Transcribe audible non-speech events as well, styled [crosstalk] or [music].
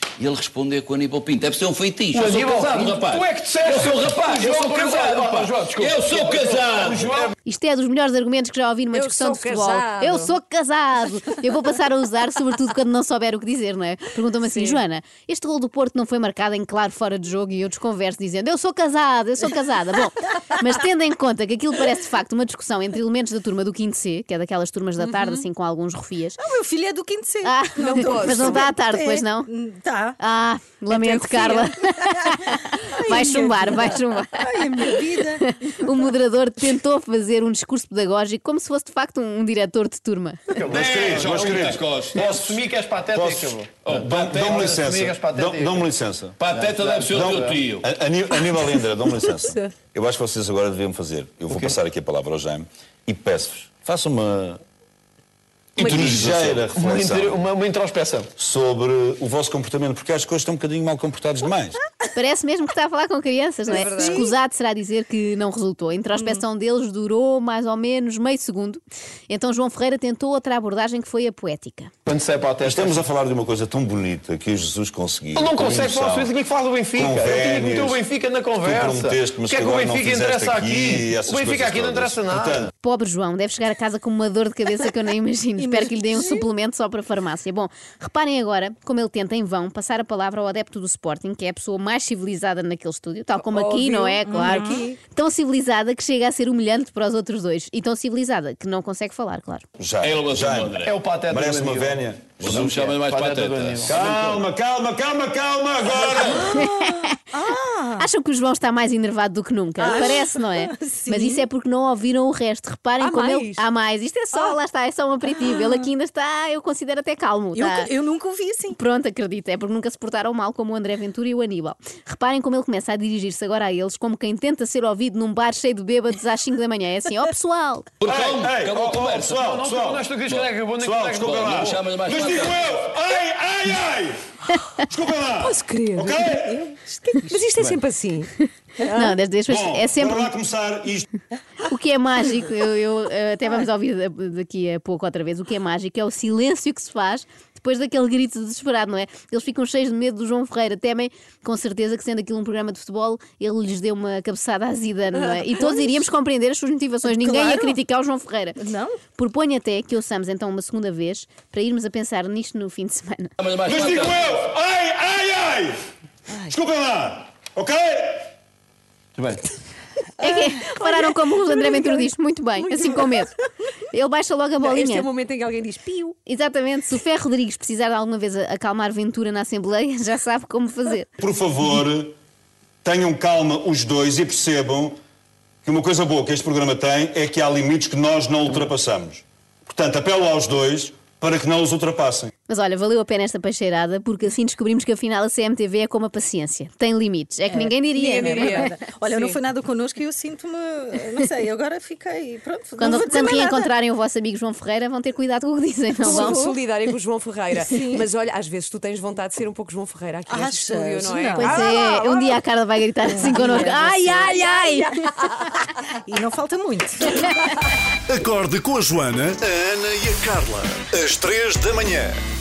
E ele respondeu com o Aníbal Pinto. Deve ser um feitiço. O Eu sou Aníbal casado, Pinto. rapaz. Tu é que disseste. Eu sou rapaz. O Eu João sou casado. casado, Oh, rapaz. João, desculpa. Eu sou casado. O João Isto é dos melhores argumentos que já ouvi numa Eu discussão sou de futebol. casado. Eu sou casado. Eu vou passar a usar, sobretudo quando não souber o que dizer, não é? Perguntam-me assim, Joana, este gol do Porto não foi marcado em claro fora de jogo e eu desconverso dizendo eu sou casado, eu sou casada. Bom, mas tendo em conta que aquilo parece de facto uma discussão entre elementos da turma do 5 C, que é daquelas turmas da Uhum. tarde, assim com alguns refias. O meu filho é do quinto C. Ah, mas não dá à tarde, pois É, não? Está. Ah, lamento, Até Carla. refiro. [laughs] vai Ai, chumbar, meu vai Deus. chumbar. Ai, a minha vida. O moderador tentou fazer um discurso pedagógico como se fosse de facto um, um diretor de turma. Meus É, queridos, meus queridos. Posso assumir que és pateta e acabou. Posso... Dão- Dão-me Amigas licença. para a Dão- TT. Dão-me licença. Pateta deve ser o teu tio. A- Ani- Aníbal Indra, dão-me licença. Eu acho que vocês agora deviam fazer. Eu vou passar aqui a palavra ao Jaime e peço-vos, façam uma. ligeira Uma inter- reflexão Uma uma introspeção. sobre o vosso comportamento, porque acho que hoje estão um bocadinho mal comportados demais. Parece mesmo que está a falar com crianças, não é? Escusado será dizer que não resultou. A introspeção deles durou mais ou menos meio segundo. Então João Ferreira tentou outra abordagem que foi a poética. Quando sai para a testa. Estamos a falar de uma coisa tão bonita que o Jesus conseguiu. Ele não com consegue emoção, falar sobre isso. Tinha que falar do Benfica. com Ele tinha que meter o vénias, Benfica na que tu conversa. prometeste, mas O que é que o agora não Benfica fizeste interessa aqui? essas O Benfica coisas aqui não todas. interessa nada. Portanto, Pobre João, deve chegar a casa com uma dor de cabeça que eu nem [laughs] imagino. Espero que lhe deem um suplemento só para a farmácia. Bom, reparem agora como ele tenta em vão passar a palavra ao adepto do Sporting, que é a pessoa mais civilizada naquele estúdio, tal como aqui, Óbvio. Uhum. não é? Claro. Aqui. Tão civilizada que chega a ser humilhante para os outros dois. E tão civilizada que não consegue falar, claro. Já. Ele lançou já. o André. É o pateta Merece do uma Aníbal. vénia. Não me chamem mais Pateta pateta. do Aníbal. Calma, calma, calma, calma agora. Ah. Acham que o João está mais enervado do que nunca? Parece, não [laughs] é? Sim. Mas isso é porque não ouviram o resto. Reparem Há como ele. mais? Há mais. Isto é só, Ah. lá está, é só um aperitivo. Ele aqui ainda está, eu considero até calmo. Eu, tá? eu nunca o vi assim. Pronto, acredito, é porque nunca se portaram mal como o André Ventura e o Aníbal. Reparem como ele começa a dirigir-se agora a eles, como quem tenta ser ouvido num bar cheio de bêbados às 5 da manhã. É assim, ó pessoal, Porque calma, Ei, ei, acabou ó, a ó, conversa. pessoal, Não, pessoal. não estou aqui a dizer que acabou, nem Pessoal, que desculpa acabou. lá. Não chamas mais Mas para digo cá. eu! Ai, ai, ai! Desculpa lá! Posso crer? Ok? Eu- Mas isto é sempre assim. Não, das vez Bom, é sempre Vamos lá começar isto. o que é mágico. Eu, eu, eh, até vamos ouvir da- daqui a pouco outra vez. O que é mágico é o silêncio que se faz depois daquele grito desesperado, não é? Eles ficam cheios de medo do João Ferreira, temem com certeza que sendo aquilo um programa de futebol, ele lhes deu uma cabeçada à Zidane, não é? E todos iríamos compreender as suas motivações. Ninguém ia Claro. criticar o João Ferreira. Não. Proponho até que ouçamos então uma segunda vez para irmos a pensar nisto no fim de semana. Chamas mais Mas para digo cá. eu! Ai, ai, ai! Desculpa lá! Ok? Muito bem. É Ah, que pararam como o André Ventura diz, muito bem, Muito assim bem. com medo. Ele baixa logo a bolinha. Este é o momento em que alguém diz pio. Exatamente, se o Ferro Rodrigues precisar de alguma vez acalmar Ventura na Assembleia, já sabe como fazer. Por favor, tenham calma os dois e percebam que uma coisa boa que este programa tem é que há limites que nós não ultrapassamos. Portanto, apelo aos dois para que não os ultrapassem. Mas olha, valeu a pena esta peixeirada, porque assim descobrimos que afinal a CMTV é como a paciência, tem limites. É que ninguém diria. ninguém não é? diria. Nada. Olha, não Sim. foi nada connosco e eu sinto-me, não sei, agora fiquei. Pronto, não [laughs] vou Quando, dizer quando mais nada. reencontrarem o vosso amigo João Ferreira, vão ter cuidado com o que dizem, não Sou vão? solidária com o João [laughs] Ferreira. Mas olha, às vezes tu tens vontade de ser um pouco João Ferreira aqui neste Ah, Achas? estúdio, não é? Não. Pois é, um dia a Carla vai gritar assim é, connosco: ai, ai, ai! E não falta muito. Acorde com a Joana, a Ana e a Carla. Às três da manhã.